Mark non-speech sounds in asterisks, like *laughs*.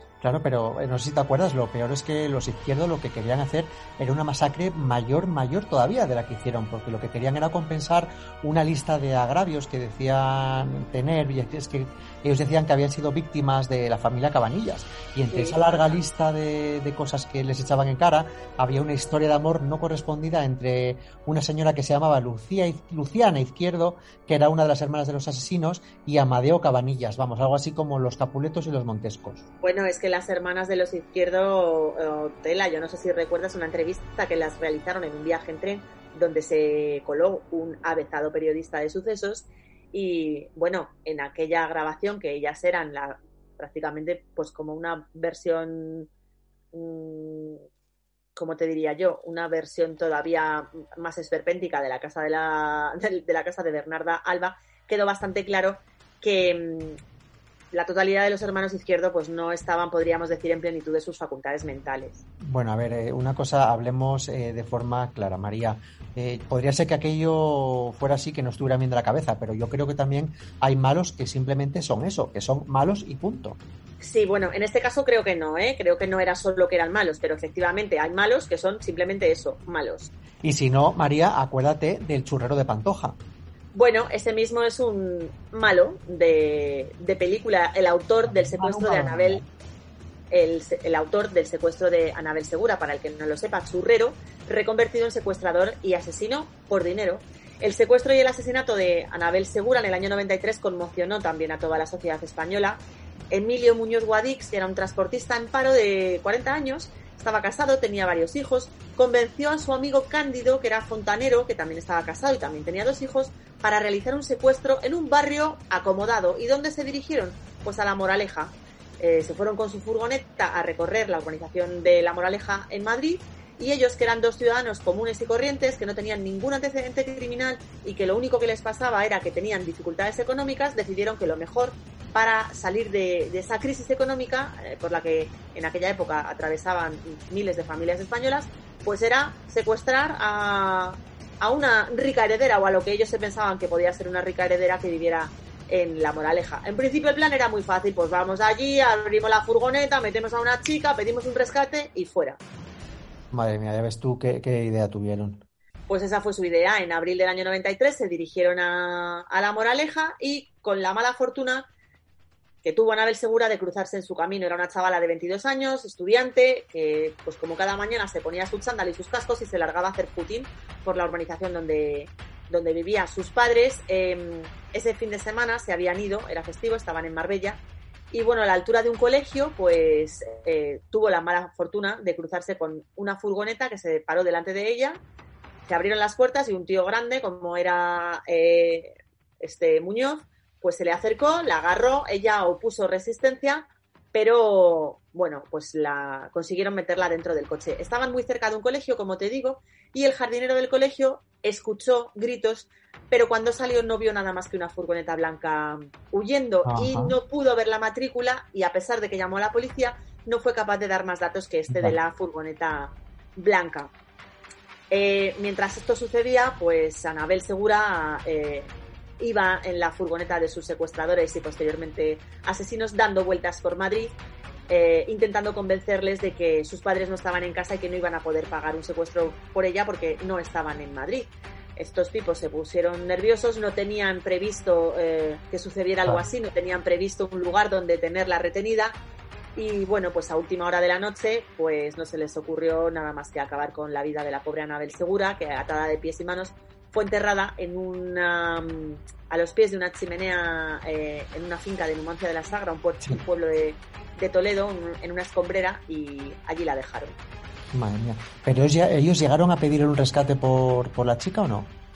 Claro, pero eh, no sé si te acuerdas, lo peor es que los izquierdos lo que querían hacer era una masacre mayor, mayor todavía de la que hicieron, porque lo que querían era compensar una lista de agravios que decían tener, que ellos decían que habían sido víctimas de la familia Cabanillas. Y entre Sí. esa larga lista de, de cosas que les echaban en cara, había una historia de amor no correspondida entre una señora que se llamaba Lucía, Luciana Izquierdo, que era una de las hermanas de los asesinos, y Amadeo Cabanillas, vamos, algo así como los Capuletos y los Montescos. Bueno, es que las hermanas de los Izquierdo, Tela, yo no sé si recuerdas una entrevista que las realizaron en un viaje en tren donde se coló un avezado periodista de sucesos y bueno, en aquella grabación que ellas eran la, prácticamente pues como una versión, mm, como te diría yo, una versión todavía más esperpéntica de la casa de la, *laughs* de, la casa de Bernarda Alba, quedó bastante claro que mm, la totalidad de los hermanos izquierdo pues no estaban, podríamos decir, en plenitud de sus facultades mentales. Bueno, a ver, eh, una cosa, hablemos eh, de forma clara, María. Eh, podría ser que aquello fuera así, que no estuviera bien de la cabeza, pero yo creo que también hay malos que simplemente son eso, que son malos y punto. Sí, bueno, en este caso creo que no, ¿eh? creo que no era solo que eran malos, pero efectivamente hay malos que son simplemente eso, malos. Y si no, María, acuérdate del churrero de Pantoja. Bueno, ese mismo es un malo de, de película, el autor del secuestro de Anabel, el, el autor del secuestro de Anabel Segura, para el que no lo sepa, churrero, reconvertido en secuestrador y asesino por dinero. El secuestro y el asesinato de Anabel Segura en el año 93 conmocionó también a toda la sociedad española. Emilio Muñoz Guadix, que era un transportista en paro de 40 años, estaba casado, tenía varios hijos, convenció a su amigo Cándido, que era fontanero, que también estaba casado y también tenía dos hijos, para realizar un secuestro en un barrio acomodado. ¿Y dónde se dirigieron? Pues a La Moraleja. Eh, se fueron con su furgoneta a recorrer la urbanización de La Moraleja en Madrid y ellos, que eran dos ciudadanos comunes y corrientes, que no tenían ningún antecedente criminal y que lo único que les pasaba era que tenían dificultades económicas, decidieron que lo mejor para salir de, esa crisis económica eh, por la que en aquella época atravesaban miles de familias españolas, pues era secuestrar a, a una rica heredera o a lo que ellos se pensaban que podía ser una rica heredera que viviera en La Moraleja. En principio el plan era muy fácil, pues vamos allí, abrimos la furgoneta, metemos a una chica, pedimos un rescate y fuera. Madre mía, ya ves tú qué, idea tuvieron. Pues esa fue su idea. En abril del año 93 se dirigieron a, La Moraleja y con la mala fortuna que tuvo Anabel Segura de cruzarse en su camino. Era una chavala de 22 años, estudiante, que pues como cada mañana se ponía su chándal y sus cascos y se largaba a hacer putín por la urbanización donde, donde vivían sus padres. Eh, ese fin de semana se habían ido, era festivo, estaban en Marbella. Y bueno, a la altura de un colegio, pues eh, tuvo la mala fortuna de cruzarse con una furgoneta que se paró delante de ella, se abrieron las puertas y un tío grande, como era eh, este Muñoz, pues se le acercó, la agarró, ella opuso resistencia, pero bueno, pues la consiguieron meterla dentro del coche. Estaban muy cerca de un colegio, como te digo, y el jardinero del colegio escuchó gritos, pero cuando salió no vio nada más que una furgoneta blanca huyendo y no pudo ver la matrícula y a pesar de que llamó a la policía, no fue capaz de dar más datos que este de la furgoneta blanca. Eh, mientras esto sucedía, pues Anabel Segura eh, iba en la furgoneta de sus secuestradores y posteriormente asesinos dando vueltas por Madrid, eh, intentando convencerles de que sus padres no estaban en casa y que no iban a poder pagar un secuestro por ella porque no estaban en Madrid. Estos tipos se pusieron nerviosos, no tenían previsto eh, que sucediera algo así, no tenían previsto un lugar donde tenerla retenida. Y bueno, pues a última hora de la noche, pues no se les ocurrió nada más que acabar con la vida de la pobre Anabel Segura, que atada de pies y manos fue enterrada en una, mm, a los pies de una chimenea eh, en una finca de Numancia de la Sagra, un, pueblo de, Toledo, en una escombrera, y allí la dejaron. Madre mía. ¿Pero ellos llegaron a pedir un rescate por, la chica o no?